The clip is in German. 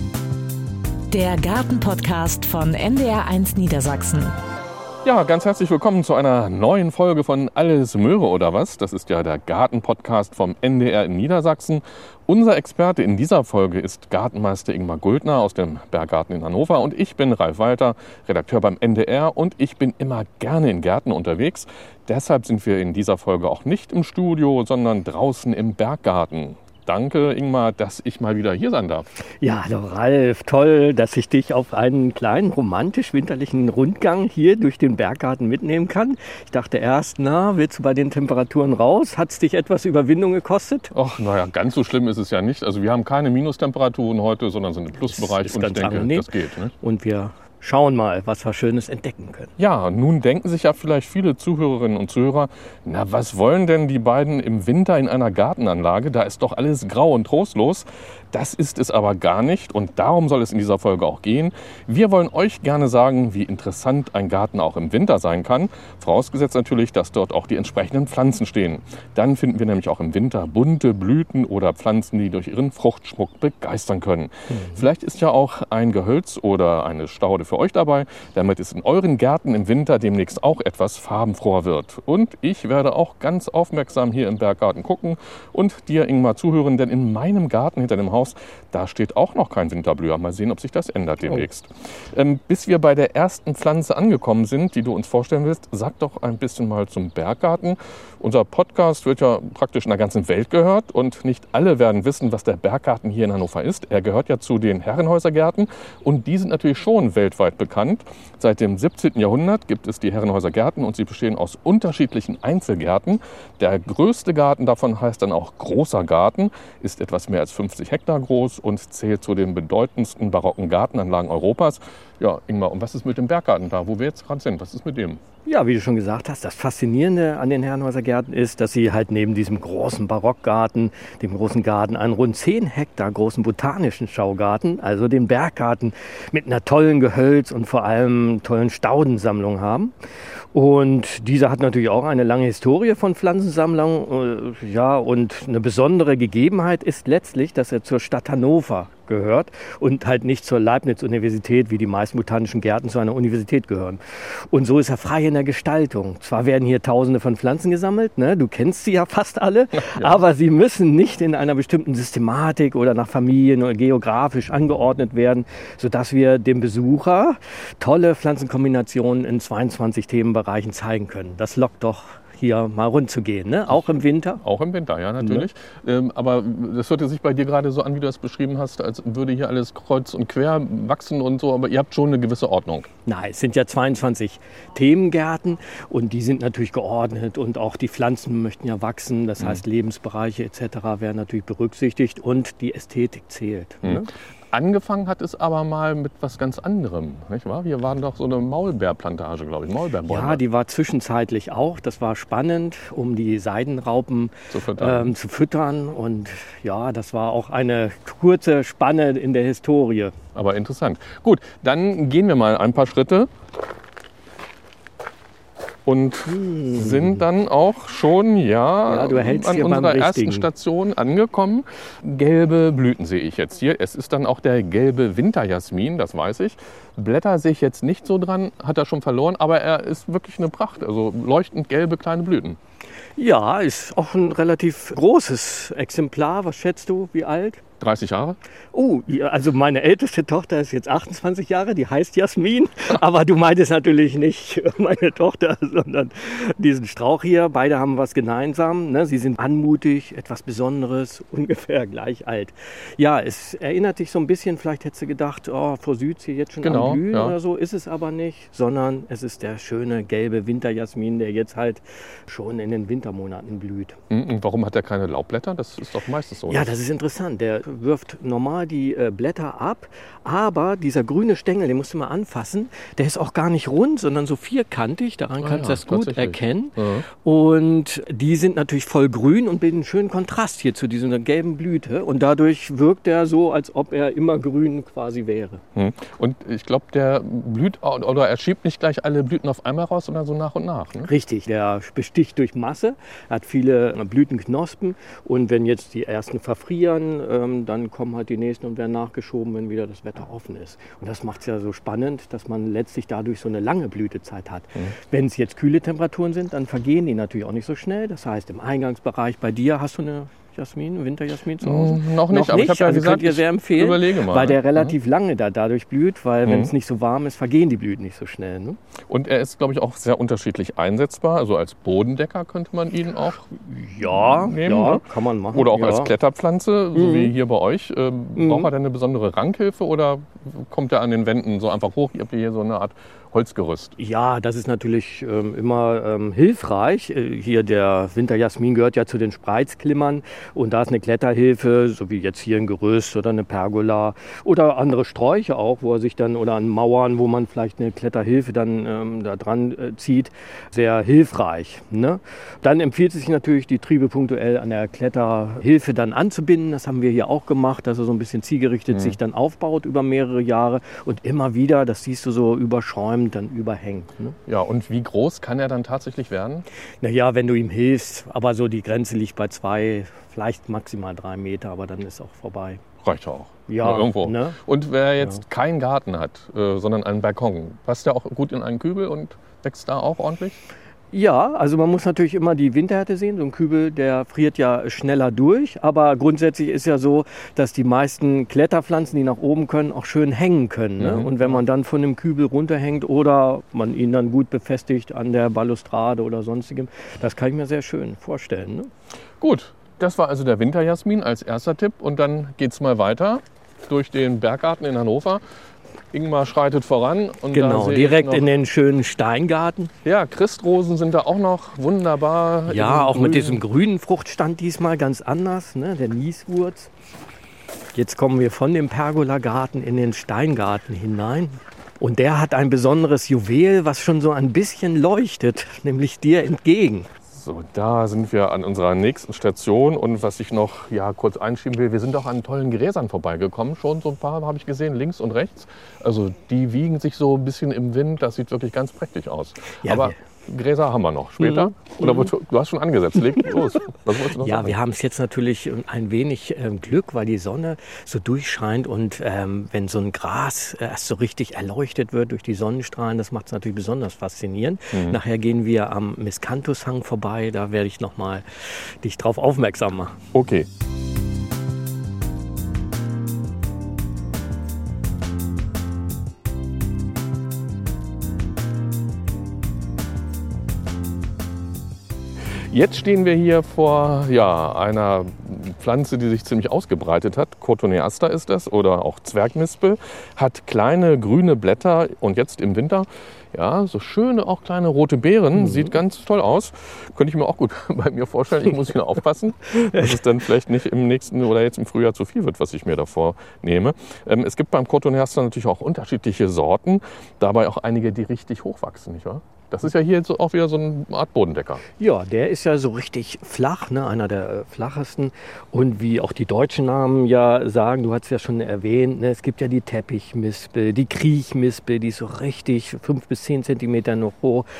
Der Gartenpodcast von NDR1 Niedersachsen. Ja, ganz herzlich willkommen zu einer neuen Folge von Alles Möhre oder was. Das ist ja der Gartenpodcast vom NDR in Niedersachsen. Unser Experte in dieser Folge ist Gartenmeister Ingmar Guldner aus dem Berggarten in Hannover und ich bin Ralf Walter, Redakteur beim NDR und ich bin immer gerne in Gärten unterwegs. Deshalb sind wir in dieser Folge auch nicht im Studio, sondern draußen im Berggarten. Danke, Ingmar, dass ich mal wieder hier sein darf. Ja, hallo Ralf, toll, dass ich dich auf einen kleinen romantisch-winterlichen Rundgang hier durch den Berggarten mitnehmen kann. Ich dachte erst, na, willst du bei den Temperaturen raus? Hat es dich etwas Überwindung gekostet? Ach, naja, ganz so schlimm ist es ja nicht. Also wir haben keine Minustemperaturen heute, sondern sind im Plusbereich und ich denke, angenehm. das geht. Ne? Und wir schauen mal, was wir Schönes entdecken können. Ja, nun denken sich ja vielleicht viele Zuhörerinnen und Zuhörer, na, was wollen denn die beiden im Winter in einer Gartenanlage? Da ist doch alles grau und trostlos. Das ist es aber gar nicht und darum soll es in dieser Folge auch gehen. Wir wollen euch gerne sagen, wie interessant ein Garten auch im Winter sein kann, vorausgesetzt natürlich, dass dort auch die entsprechenden Pflanzen stehen. Dann finden wir nämlich auch im Winter bunte Blüten oder Pflanzen, die durch ihren Fruchtschmuck begeistern können. Mhm. Vielleicht ist ja auch ein Gehölz oder eine Staude für euch dabei, damit es in euren Gärten im Winter demnächst auch etwas farbenfroher wird. Und ich werde auch ganz aufmerksam hier im Berggarten gucken und dir Ingmar zuhören, denn in meinem Garten hinter dem Haus Haus. Da steht auch noch kein Winterblüher. Mal sehen, ob sich das ändert demnächst. Oh. Ähm, bis wir bei der ersten Pflanze angekommen sind, die du uns vorstellen willst, sag doch ein bisschen mal zum Berggarten. Unser Podcast wird ja praktisch in der ganzen Welt gehört und nicht alle werden wissen, was der Berggarten hier in Hannover ist. Er gehört ja zu den Herrenhäusergärten und die sind natürlich schon weltweit bekannt. Seit dem 17. Jahrhundert gibt es die Herrenhäusergärten und sie bestehen aus unterschiedlichen Einzelgärten. Der größte Garten davon heißt dann auch großer Garten, ist etwas mehr als 50 Hektar Hektar groß und zählt zu den bedeutendsten barocken Gartenanlagen Europas. Ja, Ingmar, und was ist mit dem Berggarten da, wo wir jetzt gerade sind? Was ist mit dem? Ja, wie du schon gesagt hast, das Faszinierende an den Herrenhäuser Gärten ist, dass sie halt neben diesem großen Barockgarten, dem großen Garten, einen rund 10 Hektar großen botanischen Schaugarten, also den Berggarten, mit einer tollen Gehölz und vor allem tollen Staudensammlung haben. Und dieser hat natürlich auch eine lange Historie von Pflanzensammlung. Äh, ja, und eine besondere Gegebenheit ist letztlich, dass er zur Stadt Hannover gehört und halt nicht zur Leibniz-Universität, wie die meisten botanischen Gärten zu einer Universität gehören. Und so ist er frei in der Gestaltung. Zwar werden hier tausende von Pflanzen gesammelt, ne? du kennst sie ja fast alle, ja. aber sie müssen nicht in einer bestimmten Systematik oder nach Familien oder geografisch angeordnet werden, sodass wir dem Besucher tolle Pflanzenkombinationen in 22 Themenbereichen zeigen können. Das lockt doch hier mal rund zu gehen, ne? auch im Winter? Auch im Winter, ja, natürlich. Ja. Ähm, aber das hört sich bei dir gerade so an, wie du das beschrieben hast, als würde hier alles kreuz und quer wachsen und so, aber ihr habt schon eine gewisse Ordnung. Nein, es sind ja 22 Themengärten und die sind natürlich geordnet und auch die Pflanzen möchten ja wachsen, das mhm. heißt Lebensbereiche etc. werden natürlich berücksichtigt und die Ästhetik zählt. Mhm. Ne? Angefangen hat es aber mal mit was ganz anderem, nicht wahr? Wir waren doch so eine Maulbeerplantage, glaube ich, Maulbeerbäume. Ja, die war zwischenzeitlich auch. Das war spannend, um die Seidenraupen zu füttern. Ähm, zu füttern. Und ja, das war auch eine kurze Spanne in der Historie. Aber interessant. Gut, dann gehen wir mal ein paar Schritte und hm. sind dann auch schon ja, ja an unserer ersten Station angekommen. Gelbe Blüten sehe ich jetzt hier. Es ist dann auch der gelbe Winterjasmin, das weiß ich. Blätter sehe ich jetzt nicht so dran, hat er schon verloren, aber er ist wirklich eine Pracht. Also leuchtend gelbe kleine Blüten. Ja, ist auch ein relativ großes Exemplar. Was schätzt du, wie alt? 30 Jahre? Oh, also meine älteste Tochter ist jetzt 28 Jahre, die heißt Jasmin. Aber du meintest natürlich nicht meine Tochter, sondern diesen Strauch hier. Beide haben was gemeinsam. Ne? Sie sind anmutig, etwas Besonderes, ungefähr gleich alt. Ja, es erinnert dich so ein bisschen, vielleicht hättest du gedacht, oh, Frau Süd hier jetzt schon genau, am Blühen ja. oder so. Ist es aber nicht, sondern es ist der schöne gelbe Winterjasmin, der jetzt halt schon in den Wintermonaten blüht. Hm, und warum hat er keine Laubblätter? Das ist doch meistens so. Ja, das ist interessant. Der wirft normal die äh, Blätter ab, aber dieser grüne Stängel, den musst du mal anfassen, der ist auch gar nicht rund, sondern so vierkantig. Daran Ah kannst du ja, das gut erkennen. Ja. Und die sind natürlich voll grün und bilden einen schönen Kontrast hier zu dieser gelben Blüte. Und dadurch wirkt er so, als ob er immer grün quasi wäre. Hm. Und ich glaube, der blüht oder er schiebt nicht gleich alle Blüten auf einmal raus, sondern so nach und nach. Ne? Richtig, der besticht durch Masse, hat viele Blütenknospen und wenn jetzt die ersten verfrieren, ähm, dann kommen halt die nächsten und werden nachgeschoben, wenn wieder das Wetter offen ist. Und das macht es ja so spannend, dass man letztlich dadurch so eine lange Blütezeit hat. Wenn es jetzt kühle Temperaturen sind, dann vergehen die natürlich auch nicht so schnell. Das heißt, im Eingangsbereich bei dir hast du eine Jasmin, Winterjasmin zu Hause? Hm, noch nicht, aber ich habe ja also gesagt, könnt ihr ich sehr empfehlen, überlege mal. weil der Mhm. relativ lange da dadurch blüht, weil wenn Mhm. es nicht so warm ist, vergehen die Blüten nicht so schnell. Ne? Und er ist, glaube ich, auch sehr unterschiedlich einsetzbar. Also als Bodendecker könnte man ihn auch Ja, nehmen. ja, ne? kann man machen. Oder auch ja. als Kletterpflanze, so Mhm. wie hier bei euch. Ähm, Mhm. Braucht er denn eine besondere Rankhilfe oder kommt er an den Wänden so einfach hoch? Ihr habt hier so eine Art Holzgerüst. Ja, das ist natürlich ähm, immer ähm, hilfreich. Äh, hier der Winterjasmin gehört ja zu den Spreizklimmern und da ist eine Kletterhilfe, so wie jetzt hier ein Gerüst oder eine Pergola oder andere Sträuche auch, wo er sich dann oder an Mauern, wo man vielleicht eine Kletterhilfe dann ähm, da dran äh, zieht, sehr hilfreich. Ne? Dann empfiehlt es sich natürlich, die Triebe punktuell an der Kletterhilfe dann anzubinden. Das haben wir hier auch gemacht, dass er so ein bisschen zielgerichtet sich dann aufbaut über mehrere Jahre und immer wieder, das siehst du so überschäumt, dann überhängt. Ne? Ja, und wie groß kann er dann tatsächlich werden? Naja, wenn du ihm hilfst, aber so die Grenze liegt bei zwei, vielleicht maximal drei Meter, aber dann ist auch vorbei. Reicht ja auch. Ja, irgendwo. ne? Und wer jetzt keinen Garten hat, äh, sondern einen Balkon, passt der auch gut in einen Kübel und wächst da auch ordentlich? Ja, also man muss natürlich immer die Winterhärte sehen. So ein Kübel, der friert ja schneller durch. Aber grundsätzlich ist ja so, dass die meisten Kletterpflanzen, die nach oben können, auch schön hängen können. Ne? Mhm. Und wenn man dann von dem Kübel runterhängt oder man ihn dann gut befestigt an der Balustrade oder sonstigem, das kann ich mir sehr schön vorstellen. Ne? Gut, das war also der Winterjasmin als erster Tipp. Und dann geht es mal weiter durch den Berggarten in Hannover. Ingmar schreitet voran. Und Genau, direkt in den schönen Steingarten. Ja, Christrosen sind da auch noch wunderbar. Ja, auch mit Grün. diesem grünen Fruchtstand diesmal ganz anders, ne? der Nieswurz. Jetzt kommen wir von dem Pergolagarten in den Steingarten hinein. Und der hat ein besonderes Juwel, was schon so ein bisschen leuchtet, nämlich dir entgegen. So, da sind wir an unserer nächsten Station. Und was ich noch ja, kurz einschieben will, wir sind auch an tollen Gräsern vorbeigekommen. Schon so ein paar habe ich gesehen, links und rechts. Also die wiegen sich so ein bisschen im Wind. Das sieht wirklich ganz prächtig aus. Ja, Aber Gräser haben wir noch später. Oder wolltest du, hast schon angesetzt. Leg los. Ja, sagen? wir haben es jetzt natürlich ein wenig ähm, Glück, weil die Sonne so durchscheint und ähm, wenn so ein Gras erst so richtig erleuchtet wird durch die Sonnenstrahlen, das macht es natürlich besonders faszinierend. Nachher gehen wir am Miscanthus-Hang vorbei, da werde ich nochmal dich drauf aufmerksam machen. Okay. Jetzt stehen wir hier vor ja, einer Pflanze, die sich ziemlich ausgebreitet hat. Cotoneaster ist das oder auch Zwergmispel. Hat kleine grüne Blätter und jetzt im Winter ja, so schöne auch kleine rote Beeren. Sieht ganz toll aus. Könnte ich mir auch gut bei mir vorstellen. Ich muss hier aufpassen, dass es dann vielleicht nicht im nächsten oder jetzt im Frühjahr zu viel wird, was ich mir davor nehme. Ähm, es gibt beim Cotoneaster natürlich auch unterschiedliche Sorten. Dabei auch einige, die richtig hochwachsen, nicht wahr? Das ist ja hier jetzt auch wieder so eine Art Bodendecker. Ja, der ist ja so richtig flach, ne? einer der äh, flachesten. Und wie auch die deutschen Namen ja sagen, du hast es ja schon erwähnt, ne? es gibt ja die Teppichmispel, die Kriechmispel, die ist so richtig fünf bis zehn Zentimeter noch hoch,